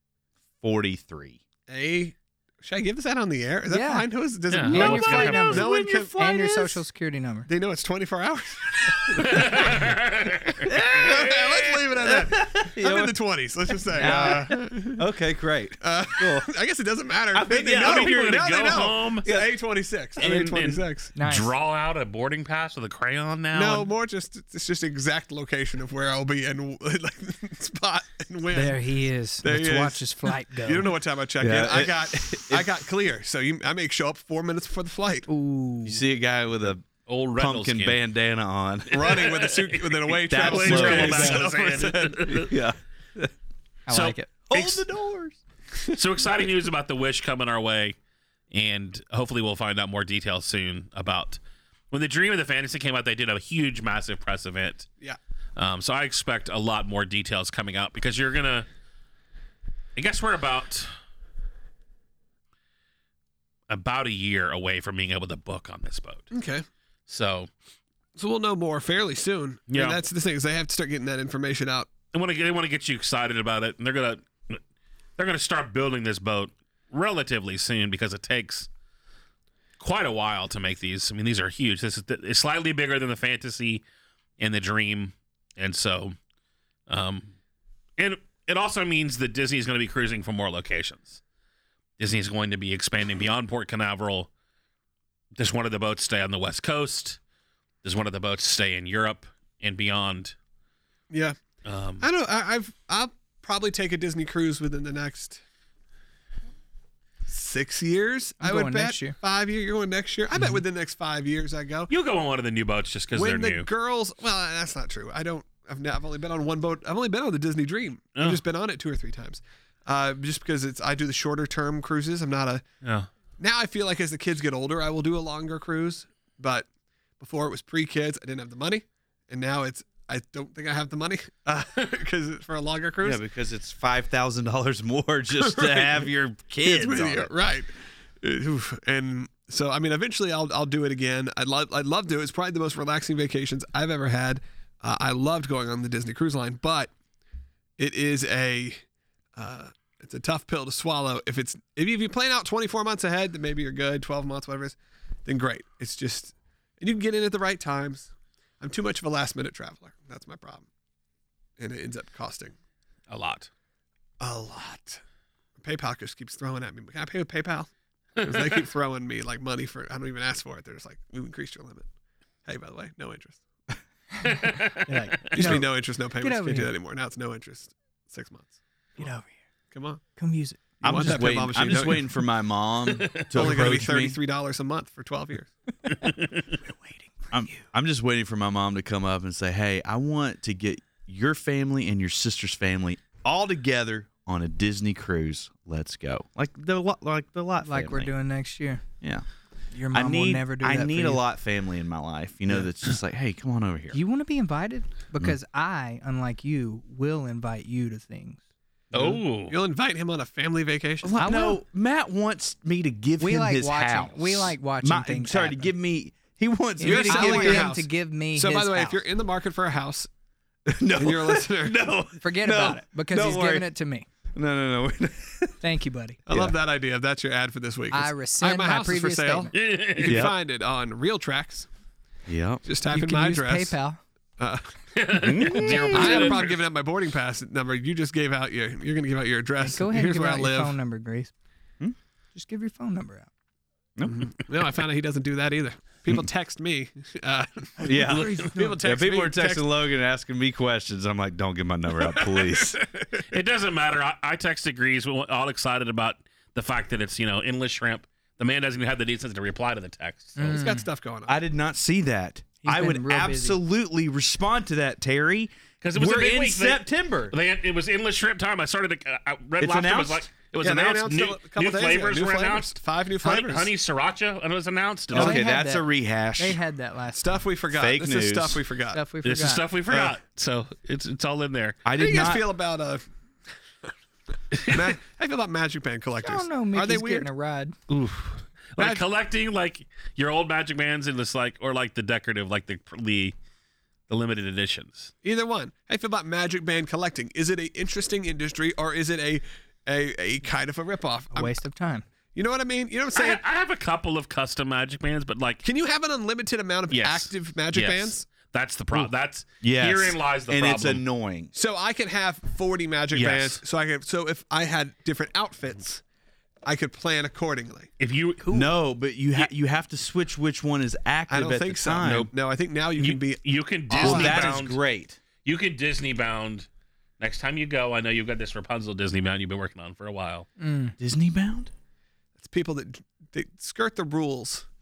forty-three. A. Should I give this out on the air? Is that Yeah. fine? Who's does Yeah. it, And no your one flight knows number. no one can, and your social security number. They know it's twenty four hours. Let's leave it at that. I'm in the twenties. Let's just say. Uh, Okay, great. uh, Cool. I guess it doesn't matter. I think- they yeah, I know. think you're gonna now they go know. home Yeah, A twenty six. I'm and- A and- twenty six. Nice. Draw out a boarding pass with a crayon now. No, and- more just it's just exact location of where I'll be and like, spot and when. There he is. There Let's he is. watch his flight go. You don't know what time I checked Yeah, in. I it- got I got clear, so you I may show up four minutes before the flight, Ooh. You see a guy with a old Rebel pumpkin skin. bandana on. running with a suit with an away That traveling slow. case. Travel back to his hand. yeah. I So- like it. Hold the doors. so exciting news about the wish coming our way, and hopefully we'll find out more details soon about when the Dream of the Fantasy came out. They did a huge, massive press event. Yeah. Um, so I expect a lot more details coming out because you're gonna. I guess we're about about a year away from being able to book on this boat. Okay. So So we'll know more fairly soon. I mean, Yeah. that's the thing is they have to start getting that information out. they want to they want to get you excited about it, and they're gonna they're gonna start building this boat relatively soon because it takes quite a while to make these. I mean, these are huge. This is it's slightly bigger than the fantasy and the dream, and so, um, and it also means that Disney is going to be cruising for more locations. Disney is going to be expanding beyond Port Canaveral. Does one of the boats stay on the West Coast? Does one of the boats stay in Europe and beyond? Yeah. Um, I don't I, I've I'll probably take a Disney cruise within the next six years. I'm I would going bet next year. Mm-hmm. five year. You're going next year. I bet within the next five years I go. You'll go on one of the new boats just because they're when the new. girls well that's not true i don't I've, ne- I've only been on one boat i've only been on the disney dream Oh. i've just been on it two or three times uh, just because it's i do the shorter term cruises i'm not a yeah. now i feel like as the kids get older i will do a longer cruise but before it was pre-kids i didn't have the money and now it's i don't think i have the money because for a longer cruise Yeah, because it's five thousand dollars more just to have your It's kids. on with you, it. right? Uh, Oof. And so, I mean, eventually, I'll I'll do it again. I'd love I'd love to. It's probably the most relaxing vacations I've ever had. Uh, I loved going on the Disney Cruise Line, but it is a uh, it's a tough pill to swallow. If it's if you- if you plan out 24 months ahead, then maybe you're good. 12 months, whatever it is, then great. It's just and you can get in at the right times. I'm too much of a last minute traveler. That's my problem, and it ends up costing A lot. a lot. PayPal just keeps throwing at me. Can I pay with PayPal? 'Cause they keep throwing me like money for I don't even ask for it. They're just like, we've increased your limit. Hey, by the way, no interest. You're like, It used to be no, no interest, no payments. over Can't do here. that anymore. Now it's no interest. Six months. get over here. Come on. Come use it. You I'm want just that pinball waiting. machine, I'm just don't you? waiting for my mom to It's only going to be approach me. thirty three dollars a month for twelve years. We're waiting for I'm, you. I'm just waiting for my mom to come up and say, "Hey, I want to get your family and your sister's family all together on a Disney cruise. Let's go!" Like the lot, like the lot, Like we're family. doing next year. Yeah, Your I mom need. will never do I that. for need you. a lot family in my life. You know, that's just like, "Hey, come on over here." Mm. You want to be invited because I, unlike you, will invite you to things. Oh, You'll invite him on a family vacation. Like, I no, will. Matt wants me to give We him like his watching- house. we like watching My, things Sorry, happen. to give me. He wants You're me to I selling want your him house. to give me. So, his by the way, house. if you're in the market for a house, no. and you're a listener. no, forget no, about it because don't he's worry. giving it to me. No, no, no. Thank you, buddy. I love that idea. That's your ad for this week. I It's, rescind "Hi, my house is for previous sale. statement. You can Yep. find it on Real Tracks. yep. Just type you in can my use address. Uh, PayPal. zero I percent am probably interest. giving out my boarding pass number. You just gave out your. You're going to give out your address. Go ahead Here's and give where out I your live. phone number, Grace. Hmm? Just give your phone number out. No, I found out he doesn't do that either. People Hmm. text me. Uh, Yeah. people text Yeah, people me, are texting text- Logan asking me questions. I'm like, don't give my number out, please. It doesn't matter. I, I text agrees. We're all excited about the fact that it's you know endless shrimp. The man doesn't even have the decency to reply to the text. So. He's Hmm. got stuff going on. I did not see that. He's I been would real busy. absolutely respond to that, Terry. 'Cause it was a We're big in week. They- September. They had, it was endless shrimp time. I started. To, uh, I Red It's Lobster announced? was like it was Yeah, they announced. announced New, a couple new days ago. flavors New were flavors. announced. Five new Honey- flavors. Honey, sriracha, and it was announced. Oh, okay, they had that's that. a rehash. They had that last stuff we forgot. Fake this news. is stuff we forgot. stuff we This forgot. is stuff we forgot. so it's it's all in there. I How do did you guys not. feel about uh? ma- how do you feel about Magic Band collectors? I don't know. Are they Mickey's weird? getting a ride. Like Magic- collecting like your old magic bands and just like or like the decorative, like the the, the limited editions. Either one. How do you feel about Magic Band collecting? Is it a interesting industry or is it a a, a kind of a ripoff? A I'm- waste of time. You know what I mean? You know what I'm I, saying? ha- I have a couple of custom magic bands, but like Can you have an unlimited amount of Yes. active Magic yes. bands? That's the problem. That's Yes. herein lies the and problem. it's annoying. So I could have 40 Magic Yes. bands. So I could. So if I had different outfits, I could plan accordingly. if you No, but you ha- you have to switch which one is active I don't at think the so. time. Nope. No, I think now you, you, can be. you can Oh, Disney Well, that is bound great. you can Disney bound next time you go. I know you've got this Rapunzel Disney bound you've been working on for a while. Disney bound? It's people that they skirt the rules.